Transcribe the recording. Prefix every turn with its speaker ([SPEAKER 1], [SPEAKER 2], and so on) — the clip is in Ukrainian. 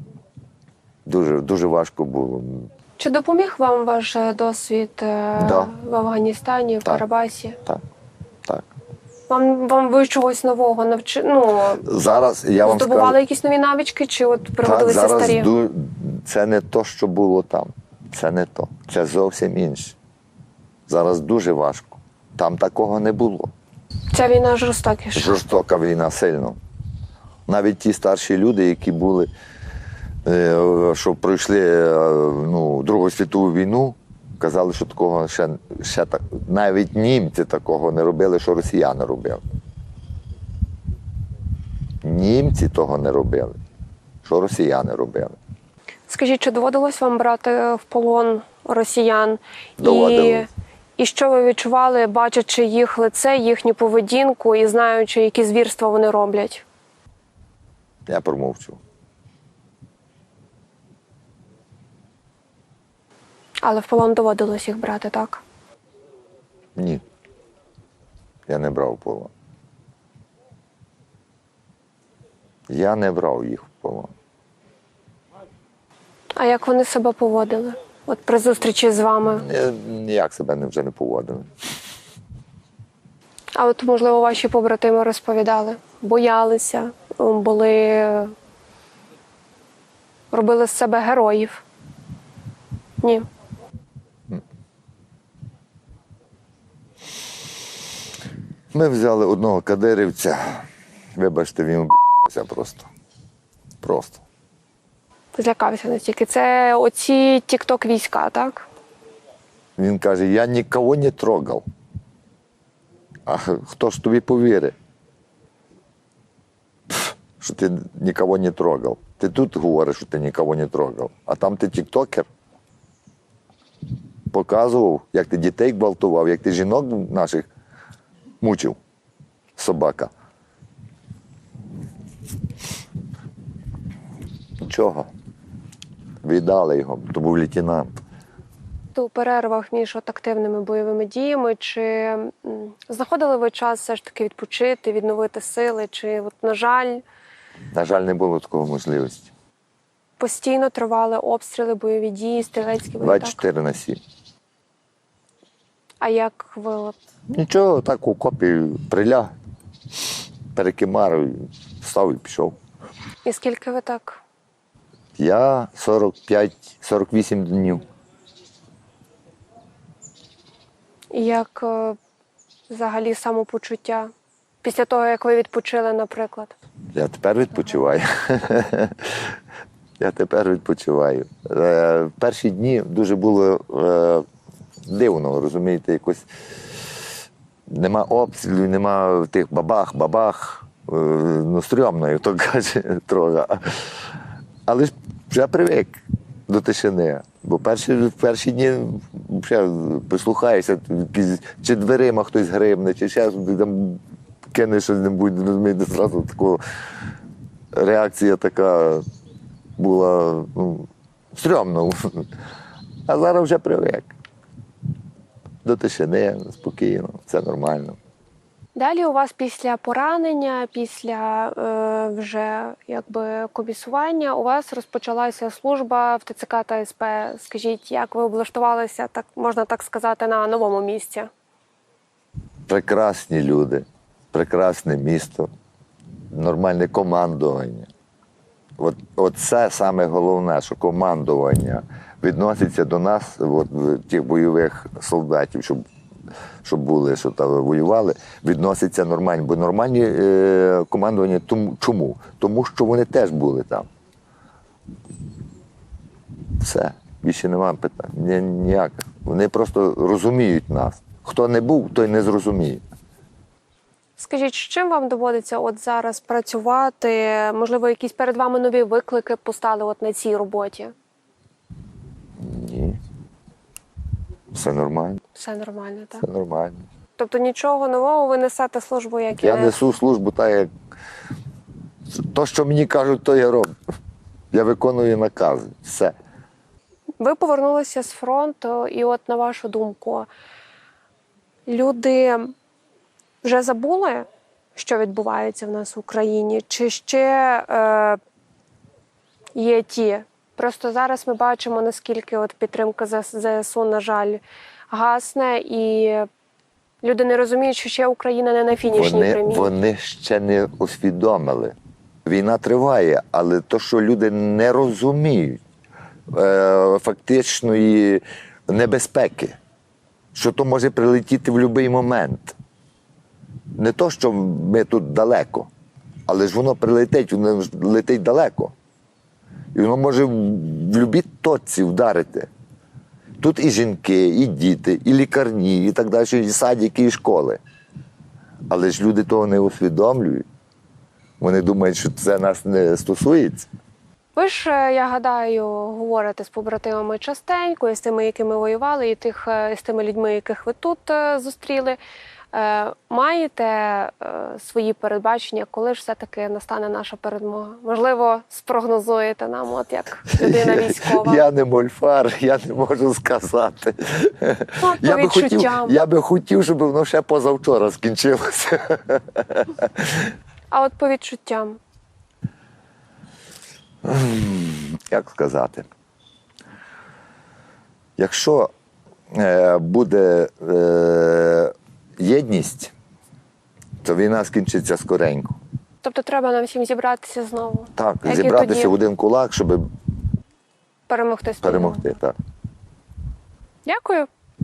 [SPEAKER 1] Дуже, дуже важко було.
[SPEAKER 2] Чи допоміг вам ваш е, досвід е,
[SPEAKER 1] Да.
[SPEAKER 2] в Афганістані, в
[SPEAKER 1] Так.
[SPEAKER 2] Карабасі?
[SPEAKER 1] Так, так.
[SPEAKER 2] Вам вам ви чогось нового навчи... ну,
[SPEAKER 1] Зараз я вам
[SPEAKER 2] здобували
[SPEAKER 1] скажу,
[SPEAKER 2] якісь нові навички, чи от
[SPEAKER 1] так, зараз
[SPEAKER 2] старі?
[SPEAKER 1] ду- це не то, що було там. Це не то. Це зовсім інше. Зараз дуже важко. Там такого не було.
[SPEAKER 2] Ця війна жорстокіша.
[SPEAKER 1] Жорстока війна сильно. Навіть ті старші люди, які були, е, що пройшли е, ну, Другу світову війну, казали, що такого ще, ще так. Навіть німці такого не робили, що росіяни робили. Німці того не робили, що росіяни робили.
[SPEAKER 2] Скажіть, чи доводилось вам брати в полон росіян? І, і що ви відчували, бачачи їх лице, їхню поведінку і знаючи, які звірства вони роблять?
[SPEAKER 1] Я промовчу.
[SPEAKER 2] Але в полон доводилось їх брати, так?
[SPEAKER 1] Ні. Я не брав полон. Я не брав їх в полон.
[SPEAKER 2] А як вони себе поводили? От при зустрічі з вами?
[SPEAKER 1] Ні- Ніяк себе не вже не поводили.
[SPEAKER 2] А от, можливо, ваші побратими розповідали, боялися, були. робили з себе героїв. Ні.
[SPEAKER 1] Ми взяли одного кадирівця. Вибачте, він просто. Просто.
[SPEAKER 2] Злякався настільки. Це оці тікток війська, так?
[SPEAKER 1] Він каже: я нікого не трогав. А хто ж тобі повірить? Що ти нікого не трогав. Ти тут говориш, що ти нікого не трогав, а там ти тіктокер. Показував, як ти дітей гвалтував, як ти жінок наших мучив. Собака. Нічого. Віддали його, то був лейтенант.
[SPEAKER 2] У перервах між от активними бойовими діями, чи знаходили ви час все ж таки відпочити, відновити сили? Чи, от, на жаль,
[SPEAKER 1] На жаль, не було такої можливості.
[SPEAKER 2] постійно тривали обстріли, бойові дії, стрілецькі? Так?
[SPEAKER 1] 24 на 7.
[SPEAKER 2] А як ви от
[SPEAKER 1] Нічого, так у копі приляг. перекимарив, встав і пішов.
[SPEAKER 2] І скільки ви так?
[SPEAKER 1] Я 45-48 днів.
[SPEAKER 2] Як е, взагалі самопочуття? Після того, як ви відпочили, наприклад?
[SPEAKER 1] Я тепер відпочиваю. Я тепер відпочиваю. Е, перші дні дуже було е, дивно, розумієте, якось нема обстрілів, нема тих бабах, бабах. Е, ну, стрьомно, як то каже трохи. Але ж вже привик до тишини. Бо перші, перші дні вже прислухаєшся, чи дверима хтось гримне, чи ще там кине щось небудь, зразу такого реакція така була ну, стрьомно. А зараз вже привик. До тишини, спокійно, все нормально.
[SPEAKER 2] Далі у вас після поранення, після е, вже якби комісування, у вас розпочалася служба в ТЦК та СП. Скажіть, як ви облаштувалися, так можна так сказати, на новому місці?
[SPEAKER 1] Прекрасні люди, прекрасне місто, нормальне командування. От, от це саме головне, що командування відноситься до нас, от, тих бойових солдатів, щоб, щоб були, що там воювали, відноситься нормально. Бо нормальні е, командування тому, чому? Тому що вони теж були там. Все, більше немає питань. Ні, ніяких. Вони просто розуміють нас. Хто не був, той не зрозуміє.
[SPEAKER 2] Скажіть, з чим вам доводиться от зараз працювати? Можливо, якісь перед вами нові виклики постали от на цій роботі?
[SPEAKER 1] Ні. Все нормально,
[SPEAKER 2] Все нормально, так?
[SPEAKER 1] все нормально.
[SPEAKER 2] Тобто нічого нового ви несете службу, як і
[SPEAKER 1] Я
[SPEAKER 2] не-
[SPEAKER 1] несу службу так, як то, що мені кажуть, то я роблю. Я виконую накази. Все.
[SPEAKER 2] Ви повернулися з фронту, і от на вашу думку, люди вже забули, що відбувається в нас в Україні, чи ще е, є ті? Просто зараз ми бачимо, наскільки от підтримка ЗСУ, на жаль, гасне, і люди не розуміють, що ще Україна не на фінішній
[SPEAKER 1] Вони,
[SPEAKER 2] прямій.
[SPEAKER 1] вони ще не усвідомили. Війна триває, але то, що люди не розуміють е, фактичної небезпеки, що то може прилетіти в будь-який момент. Не то, що ми тут далеко, але ж воно прилетить, воно летить далеко. І воно може в будь-якій точці вдарити. Тут і жінки, і діти, і лікарні, і так далі, і садики, і школи. Але ж люди того не усвідомлюють. Вони думають, що це нас не стосується.
[SPEAKER 2] Ви ж, е, я гадаю, говорите з побратимами частенько, і з тими, якими воювали, і тих, е, з тими людьми, яких ви тут е, зустріли. Е, Маєте е, свої передбачення, коли ж все-таки настане наша перемога? Можливо, спрогнозуєте нам, от як людина військова.
[SPEAKER 1] Я не мольфар, я не можу сказати.
[SPEAKER 2] Ну,
[SPEAKER 1] Я би, хотів, я би хотів, щоб воно ще позавчора скінчилося.
[SPEAKER 2] А от по відчуттям.
[SPEAKER 1] Як сказати? Якщо е, буде е, єдність, то війна скінчиться скоренько.
[SPEAKER 2] Тобто треба нам всім зібратися знову.
[SPEAKER 1] Так,
[SPEAKER 2] Як
[SPEAKER 1] зібратися
[SPEAKER 2] тоді.
[SPEAKER 1] в один кулак, щоб
[SPEAKER 2] Перемогти
[SPEAKER 1] перемогти. Так.
[SPEAKER 2] Дякую.